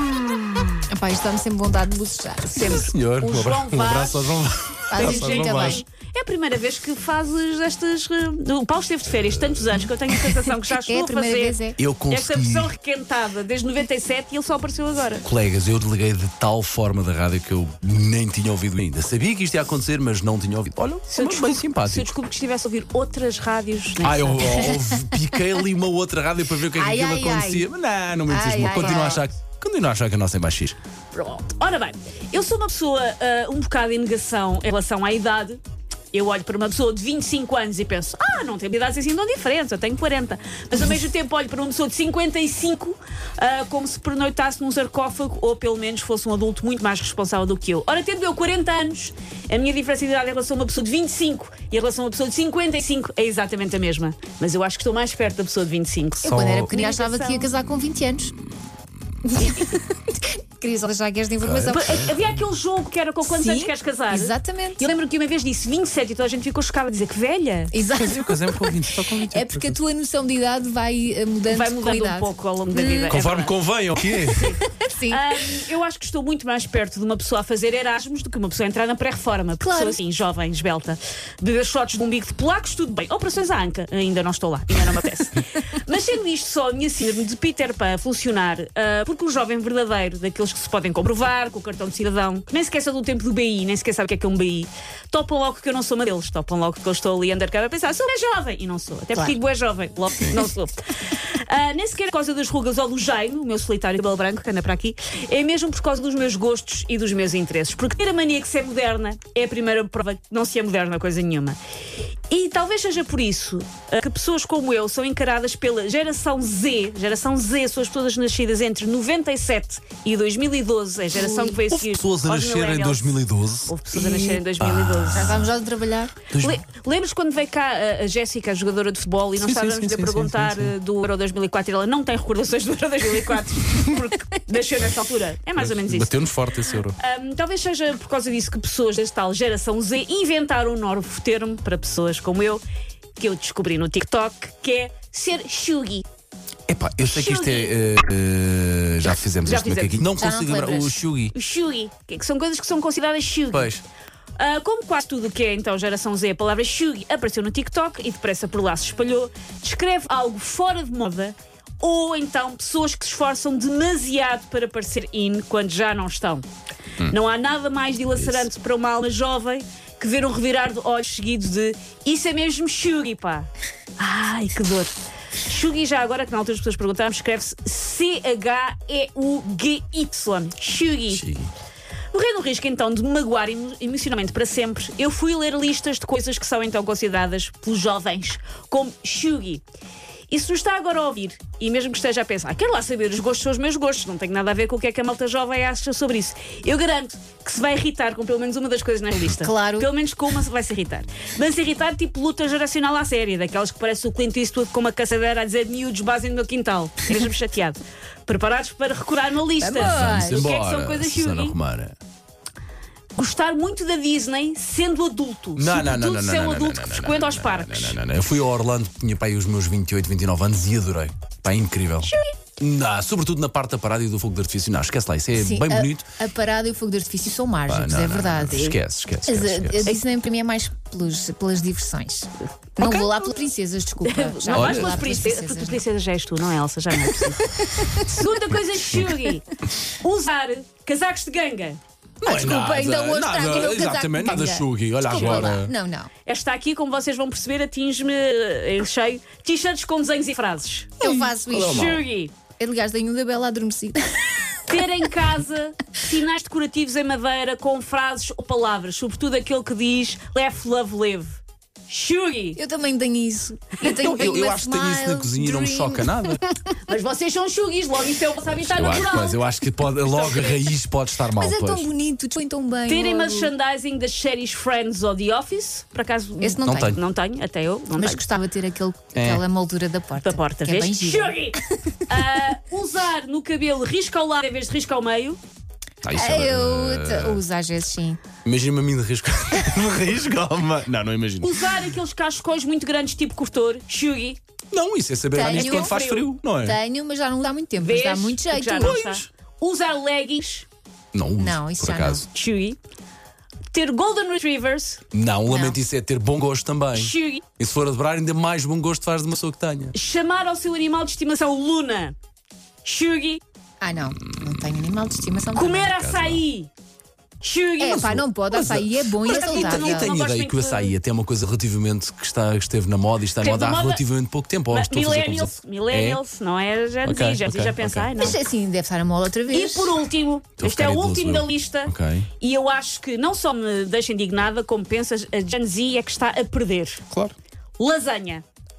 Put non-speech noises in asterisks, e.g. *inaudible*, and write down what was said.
Epá, isto dá-me sempre vontade de bocejar. Sempre. *laughs* Senhor, o um abra- João um abraço Vaz ao João Vaz. faz isto abraço ao muito João bem. Vaz. É a primeira vez que fazes estas. eh, O Paulo esteve de férias tantos anos que eu tenho a sensação que já *laughs* estou É a a primeira fazer vez, é. Eu esta consegui. versão requentada desde 97 e ele só apareceu agora. Colegas, eu deleguei de tal forma da rádio que eu nem tinha ouvido ainda. Sabia que isto ia acontecer, mas não tinha ouvido. Olha, eu somos bem desculpe- Se eu simpáticos. descubro que estivesse a ouvir outras rádios. né? nesta- Ah, eu, eu piquei ali uma outra rádio para ver o que é que Ai, aquilo ai, ai. acontecia. Mas não, não me Ai, entusiasmou. ai, Continuo ai. a achar. Continuo a achar que a nossa é mais X. Pronto. Ora bem, eu sou uma pessoa ah, um bocado em negação em relação à idade. Eu olho para uma pessoa de 25 anos e penso, ah, não tenho idades assim tão diferentes, eu tenho 40. Mas ao mesmo tempo olho para uma pessoa de 55 ah, como se pernoitasse num sarcófago ou pelo menos fosse um adulto muito mais responsável do que eu. Ora, tendo eu 40 anos, a minha diferença de idade em relação a uma pessoa de 25 e em relação a uma pessoa de 55 é exatamente a mesma. Mas eu acho que estou mais perto da pessoa de 25. Eu Só- quando era pequenina achava que Comunicação. ia casar com 20 *laughs* anos. Queria só deixar aqui esta informação. Pá, Havia aquele jogo é que era com quantos Sim, anos queres casar? exatamente. E Eu lembro que uma vez disse 27 e toda a gente ficou chocada a dizer que velha. Mas é. eu Exato. casei-me com 20, só com 20. É porque a tua noção de idade vai eh, mudando, Vai com a mudando um idade. pouco Ah. ao longo da vida. é Conforme verdade. convém, ok? Sim. Ahm, eu acho que estou muito mais perto de uma pessoa a fazer Erasmus do que uma pessoa a entrar na pré-reforma. Porque Claro. sou assim, jovem, esbelta. Beber shots de umbigo de polacos, tudo bem. Operações à anca, ainda não estou lá, ainda não *laughs* me apetece. Mas sendo isto só a minha síndrome de Peter Pan a funcionar, ah, porque o jovem verdadeiro, daqueles que se podem comprovar com o cartão de cidadão, que nem sequer são do tempo do BI, nem sequer sabe o que é que é um BI, topam logo que eu não sou uma deles, topam logo que eu estou ali undercover a pensar, sou bem jovem. E não sou. Até porque digo é jovem, logo não sou. Ah, nem sequer por causa das rugas ou do jeito, o meu solitário cabelo branco que anda para aqui, é mesmo por causa dos meus gostos e dos meus interesses. Porque ter a mania que se é moderna é a primeira prova que não se é moderna coisa nenhuma. E talvez seja por isso ah, que pessoas como eu são encaradas pela geração Z. Geração Z são as pessoas nascidas entre 97 e 2012, a geração que veio Houve seguir. pessoas a aos nascer em millennials. 2012. Houve pessoas a nascer em 2012. Ah. Já vamos já de trabalhar. Le- Lembras quando veio cá a, a Jéssica, a jogadora de futebol, e Sim, sim, nós sim, estávamos sim, a sim, perguntar sim, sim. eh, do Euro 2004 e ela não tem recordações do Euro *laughs* 2004 porque nasceu nesta altura? É mais ou menos isso. Ah, Bateu-nos forte esse euro. Ahm, talvez seja por causa disso que pessoas desta tal geração Z inventaram um novo termo para pessoas como eu que eu descobri no TikTok que é ser shugi. Epá, eu sei que isto é. eh, eh, já fizemos Já este fizemos. macaquinho. Não Já não consigo te lembrar. O lembras. Shugi. O Shugi, que é que são coisas que são consideradas shugi. Pois. Ah, como quase tudo o que é então geração Z, a palavra shugi apareceu no TikTok e depressa por lá se espalhou, descreve algo fora de moda ou então pessoas que se esforçam demasiado para parecer in quando já não estão. Não há nada mais dilacerante para uma alma jovem que ver um revirar de olhos seguido de isso é mesmo shugi, pá. Ai, que dor. Shugi, já agora que na altura as pessoas perguntaram, escreve-se C-H-E-U-G-Y. Shugi. Shugi. Correndo o risco então de me magoar emo- emocionalmente para sempre, eu fui ler listas de coisas que são então consideradas pelos jovens como shugi. E se nos está agora a ouvir, e mesmo que esteja a pensar, "Ah, quero lá saber, os gostos são os meus gostos, não tenho nada a ver com o que é que a malta jovem acha sobre isso, eu garanto que se vai irritar com pelo menos uma das coisas na lista. Claro. Pelo menos com uma se vai se irritar. Mas se irritar, tipo luta geracional à série, daquelas que parece o Clint Eastwood com uma caçadeira a dizer miúdos basem no meu quintal. Mesmo *laughs* chateado. Preparados para recurar na lista. Vamos o que é que são coisas Susana shugi? Romana. gostar muito da Disney sendo adulto. Não, não, não, Sobretudo não, se não. é um não, adulto não, que não, frequenta não, aos não, parques. Não, não, não. Eu fui a Orlando, tinha pai os meus 28, 29 anos e adorei. Pá, é incrível. Não, sobretudo na parte da parada e do fogo de artifício. Não, esquece lá, isso é Sim, bem a- bonito. A, parada e o fogo de artifício são Pá, mágicos, não, é não, verdade. não, Esquece, esquece. Mas esquece, a, a esquece. Disney para mim é mais pelos, pelas diversões. Não vou lá pelas princesas, desculpa. Já Não vou vais lá pelas princesas, porque as princesas já és tu, não é, Elsa? Já não é preciso. *laughs* Segunda coisa, Shuri. Usar casacos de ganga. Não é desculpa, nada, ainda hoje nada, trago o meu casaco Exatamente, de nada manga. Shugi. Olha Desculpa lá. agora. Não, não. Esta aqui, como vocês vão perceber, atinge-me eh, em cheio. T-shirts com desenhos e frases. Eu faço Qual é o isto. mal? Shuri. Aliás, tenho um da Bela adormecida. Ter em casa sinais decorativos em madeira com frases ou palavras, sobretudo aquele que diz Left, Love, Live. Shuri. Eu também tenho isso. Eu, tenho, Eu, eu uma acho que tenho isso na smile, cozinha e não me dream. *laughs* choca nada. Mas vocês são chugis, logo isso é o passado e está Eu acho, natural. mas eu acho que pode, logo a raiz pode estar mal. Mas é tão pois. bonito, põe tão bem. Terem logo. merchandising das séries Friends ou The Office, por acaso. Esse não, Não tenho. tenho. Não tenho, até eu. Não Mas tenho. gostava de ter aquele, É. aquela moldura da porta. da porta, que é vês? bem giro. Shuri! Ah, usar no cabelo risco ao lado em vez de risco ao meio. Tá, isso É, Eu era- te- uso às vezes sim. Imagina-me a mim *laughs* de risco. de risco, alma. Não, não imagino. Usar aqueles cascóis muito grandes, tipo cortor, shugi. Não, isso é saber Tenho. dar nisto quando faz frio, não é? um Tenho, mas já não uso há muito tempo. Vês? Mas dá muito Porque jeito. Já não está. Usar leggings, Não uso, Não, isso por já acaso. shugi. Ter golden retrievers, Não, lamento isso é ter bom gosto também. shugi. E se for a dobrar, ainda mais bom gosto faz de uma pessoa que tenha. Chamar ao seu animal de estimação Luna, shugi. Ah, não. Não tenho animal de estimação. Comer não. açaí, shugi. É pá, não pode. Açaí é bom e é mas a vida saudável. Eu tenho Não a gosto ideia muito que o açaí de- até é uma coisa relativamente que, está, que esteve na moda e está na Esteve moda na há moda- relativamente pouco tempo. Oh, Mas estou a fazer millennials, confusão. millennials, não é? Já Ok, dizia, já ok, dizia, já pensei, ok. não. Mas assim, deve estar a mola outra E vez. por último, Estou a este é ficar o idoso, último da eu. lista. Ok. E eu acho que não só me deixa indignada, como pensas, a Gen Z é que está a perder. É, claro. Lasanha.